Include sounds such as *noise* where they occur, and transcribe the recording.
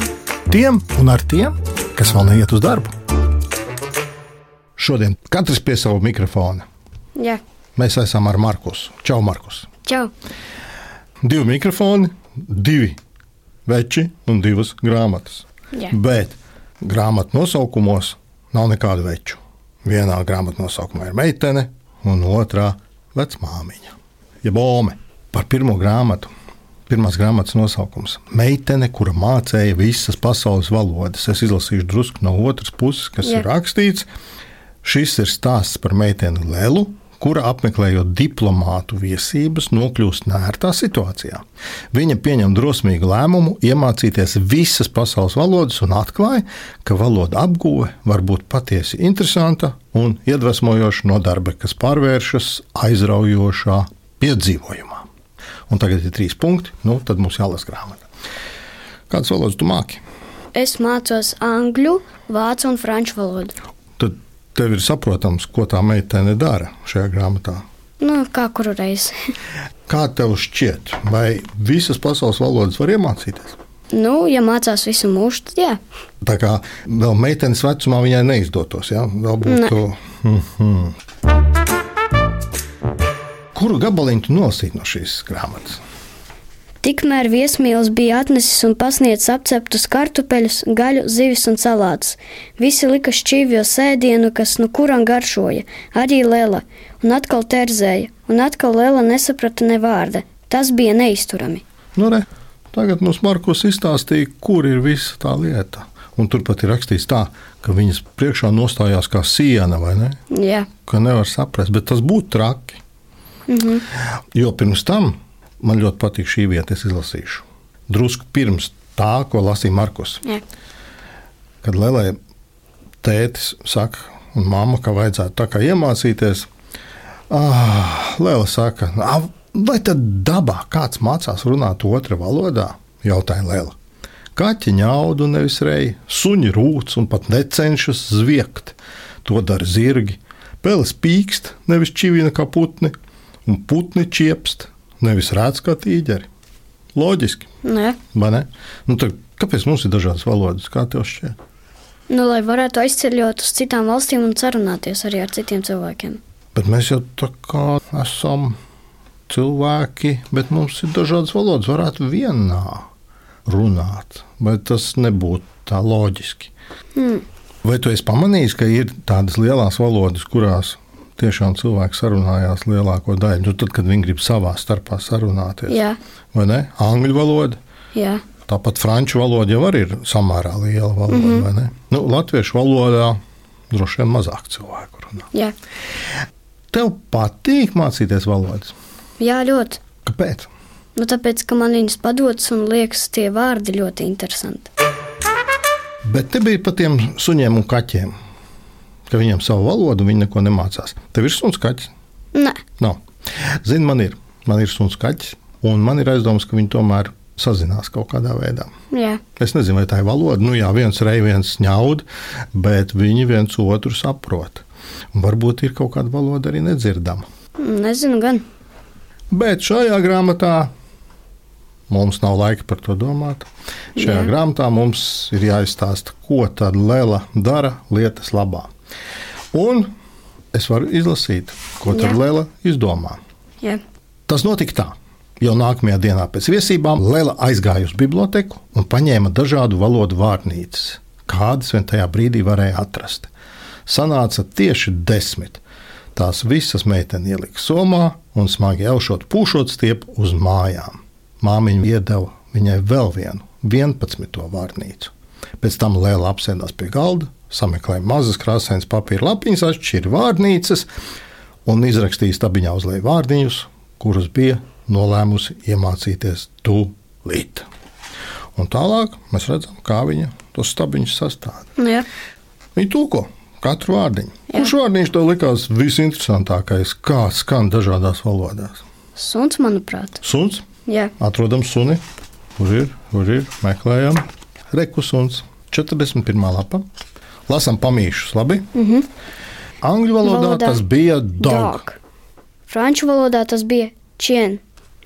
Tiem un ar tiem, kas vēl neiet uz darbu. Šodien katrs pie sava mikrofona. Jā, Mēs esam ar Markusu. Čau, Markus. čau. Divi mikrofoni, divi veči un divas grāmatas. Jā. Bet grāmatu nosaukumos nav nekādu veču. Vienā grāmatā nosaukumā ir meitene, un otrā - vecmāmiņa. Jeb Ome par pirmo grāmatu. Pirmās grāmatas nosaukums - Meitene, kura mācīja visas pasaules valodas. Es izlasīšu drusku no otras puses, kas Jā. Jā. ir rakstīts. Šis ir stāsts par meiteni Lelu, kura apmeklējot diplomātu viesības, nokļūst nērtā situācijā. Viņa pieņem drosmīgu lēmumu iemācīties visas pasaules valodas un atklāja, ka valoda apgūve var būt patiesi interesanta un iedvesmojoša nodarbe, kas pārvēršas aizraujošā piedzīvojumā. Un tagad ir trīs punkti, nu, tad mums jālasa grāmata. Kādas valodas tu māki? Es mācos angļu, vācu un franču valodu. Tad tev ir saprotams, ko tā meitene dara šajā grāmatā. Nu, kā kuru reizi. *laughs* Kā tev šķiet, vai visas pasaules valodas var iemācīties? nu, ja mācās visu mūžu, tad jā. Tā kā vēl meitenes vecumā viņai neizdotos, ja? vēl būtu. Mm -hmm. Kuru gabaliņu tu nolasīji no šīs grāmatas? Tikmēr viesmīlis bija atnesis un pasniedzis apceptus kartupeļus, gaļu, zivis un salātus. Visi lika šķīvjo sēdienu, kas nu kuram garšoja, arī Lela, un atkal terzēja, un atkal Lela nesaprata ne vārda. Tas bija neizturami. Nu, re, tagad mums Markus izstāstīja, kur ir visa tā lieta. Un turpat ir rakstīts tā, ka viņas priekšā nostājās kā siena, vai ne? Jā, ka nevar saprast, bet tas būtu traki. Mhm. Mm -hmm. Jo pirms tam man ļoti patīk šī vieta, es izlasīšu. Drusku pirms tā, ko lasīja Markus. jā. Kad Lelai tētis saka, un mamma, ka vajadzētu tā kā iemācīties, ah, Lēla saka, "Ah, vai tad dabā kāds mācās runāt otrā valodā? Jautāja Lēla. Kaķi ņaudu nevis reji, suņi rūc un pat necenšas zviegt. To dara zirgi. Pēles pīkst, nevis čivina kā putni, un putni čiepst, nevis rēc kā tīģeri. Loģiski, Nē. vai ne? Nu, tad, kāpēc mums ir dažādas valodas? Kā tev šķiet? Nu, lai varētu aizceļot uz citām valstīm un sarunāties arī ar citiem cilvēkiem. Bet mēs jau tā kā esam cilvēki, bet mums ir dažādas valodas. Varētu vienā runāt, bet tas nebūtu tā loģiski. Mm. Vai tu esi pamanījis, ka ir tādas lielas valodas, kurās tiešām cilvēki sarunājās lielāko daļu? Nu, tad, kad viņi grib savā starpā sarunāties, Jā, vai ne? Angļu valoda. jā. Tāpat franču valoda jau arī ir samērā liela valoda, mm -hmm. vai ne? Nu, latviešu valodā droši vien mazāk cilvēku runā. Jā, Tev patīk mācīties valodas. jā ļoti. Kāpēc? Nu, tāpēc, ka man viņas padodas un liekas, tie vārdi ļoti interesanti. Bet te bija par tiem suņiem un kaķiem. Ka viņiem savu valodu viņi neko nemācās. Tev ir suns kaķis? Nē, Nav. Zini, man ir. Man ir suns kaķis, un man ir aizdomas, ka viņi tomēr sazinās kaut kādā veidā. jā, Es nezinu, vai tā ir valoda. Nu, jā, viens reizes viens ņaud, bet viņi viens otru saprot. Un varbūt ir kaut kāda valoda arī nedzirdama. nezinu gan. Bet šajā grāmatā mums nav laika par to domāt. Šajā Jā. Jā. grāmatā mums ir jāizstāsta, ko tad Lēla dara lietas labā. Un es varu izlasīt, ko tad Jā. Lēla izdomā. Jā, Tas notika tā. Jau nākamajā dienā pēc viesībām Lēla aizgāja uz biblioteku un paņēma dažādu valodu vārnīcas, kādas vien tajā brīdī varēja atrast. Sanāca tieši desmit. Tās visas meitene ielika somā un smagi elšot, pūšot stiep uz mājām. Māmiņa iedeva viņai vēl vienu, 11. vārnīcu. Pēc tam Lēla apsēdās pie galda, sameklēja mazas krāsainas papīra lapiņas, atšķīra vārnīcas un izrakstīja stabiņā uz leju vārdiņus, kurus bija nolēmusi iemācīties tūlīt. Un tālāk mēs redzam, kā viņa tos stabiņus sastāv. Nu, jā, Viņa tulko katru vārdiņu. Kurš vārdiņš tev likās visinteresantākais, kā skan dažādās valodās? suns, manuprāt. Suns, Jā, atrodam suni, kur ir, kur ir, meklējam, rekusuns, 41. lapa. Lasām pamīšus, labi? Mm -hmm. Angļu valodā, Valodā valodā tas bija dog. dog. dog. Franču valodā tas bija čien.